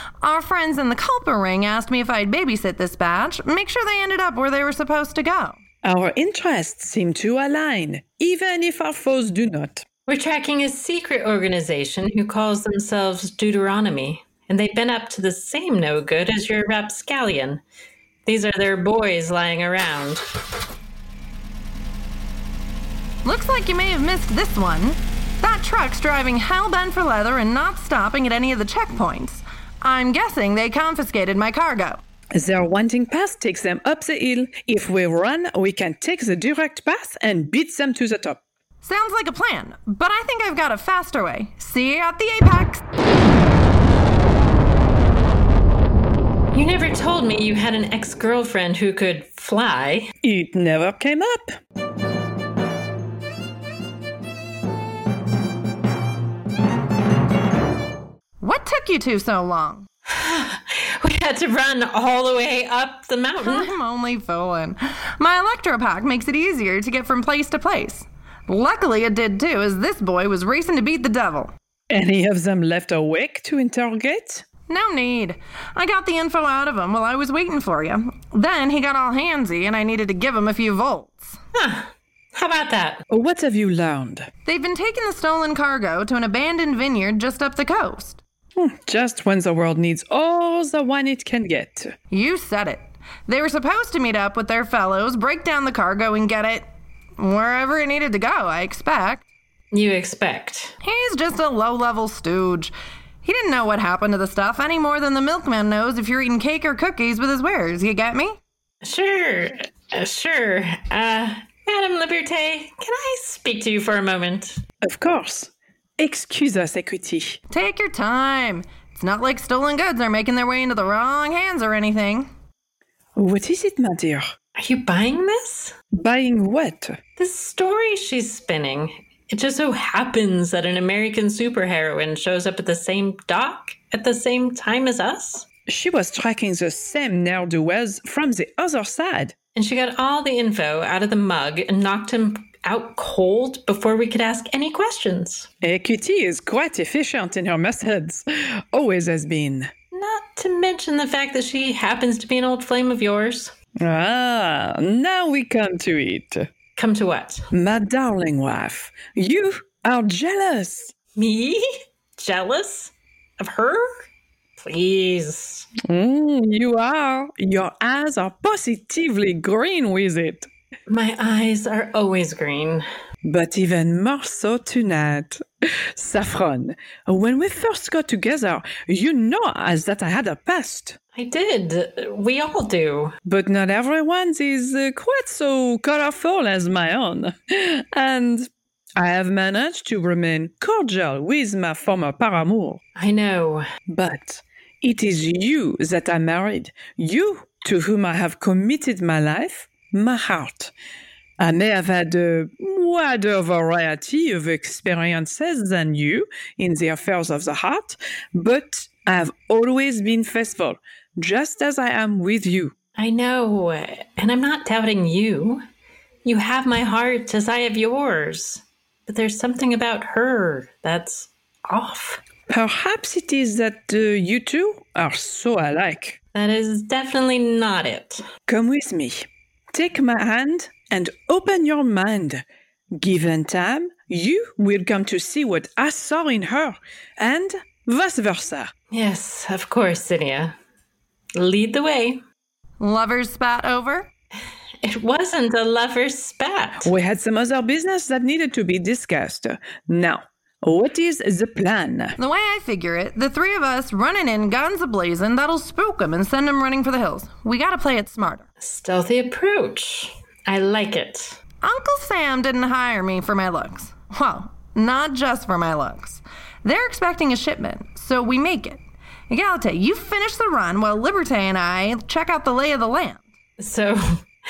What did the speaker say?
Our friends in the Culper Ring asked me if I'd babysit this batch, make sure they ended up where they were supposed to go. Our interests seem to align, even if our foes do not. We're tracking a secret organization who calls themselves Deuteronomy, and they've been up to the same no good as your rapscallion. These are their boys lying around. Looks like you may have missed this one. That truck's driving hell bent for leather and not stopping at any of the checkpoints. I'm guessing they confiscated my cargo. Their wanting path takes them up the hill. If we run, we can take the direct path and beat them to the top. Sounds like a plan, but I think I've got a faster way. See you at the apex. You never told me you had an ex girlfriend who could fly. It never came up. What took you two so long? We had to run all the way up the mountain. I'm only fooling. My electro pack makes it easier to get from place to place. Luckily, it did too, as this boy was racing to beat the devil. Any of them left awake to interrogate? No need. I got the info out of him while I was waiting for you. Then he got all handsy, and I needed to give him a few volts. Huh. How about that? What have you learned? They've been taking the stolen cargo to an abandoned vineyard just up the coast. Hmm, Just when the world needs all the wine it can get. You said it. They were supposed to meet up with their fellows, break down the cargo, and get it wherever it needed to go, I expect. You expect. He's just a low level stooge. He didn't know what happened to the stuff any more than the milkman knows if you're eating cake or cookies with his wares. You get me? Sure, uh, sure. Uh, Madame Liberté, can I speak to you for a moment? Of course. Excuse us, Equity. Take your time. It's not like stolen goods are making their way into the wrong hands or anything. What is it, my dear? Are you buying this? Buying what? This story she's spinning. It just so happens that an American superheroine shows up at the same dock at the same time as us. She was tracking the same ne'er do wells from the other side. And she got all the info out of the mug and knocked him out cold before we could ask any questions. Equity is quite efficient in her methods. Always has been. Not to mention the fact that she happens to be an old flame of yours. Ah, now we come to it. Come to what? My darling wife, you are jealous. Me? Jealous? Of her? Please. Mm, you are. Your eyes are positively green with it. My eyes are always green. But even more so tonight. Saffron, when we first got together, you know as that I had a past. I did. We all do. But not everyone's is uh, quite so colorful as my own. And I have managed to remain cordial with my former paramour. I know. But it is you that I married, you to whom I have committed my life, my heart. I may have had a wider variety of experiences than you in the affairs of the heart, but I have always been faithful, just as I am with you. I know. And I'm not doubting you. You have my heart as I have yours. But there's something about her that's off. Perhaps it is that uh, you two are so alike. That is definitely not it. Come with me. Take my hand and open your mind. Given time, you will come to see what I saw in her, and vice versa. Yes, of course, Cynia. Lead the way. Lovers spat over? It wasn't a lover's spat. We had some other business that needed to be discussed. Now, what is the plan? The way I figure it, the three of us running in guns ablazing, that'll spook 'em and send 'em running for the hills. We gotta play it smarter. Stealthy approach. I like it. Uncle Sam didn't hire me for my looks. Well, not just for my looks. They're expecting a shipment, so we make it. Galate, you finish the run while Liberté and I check out the lay of the land. So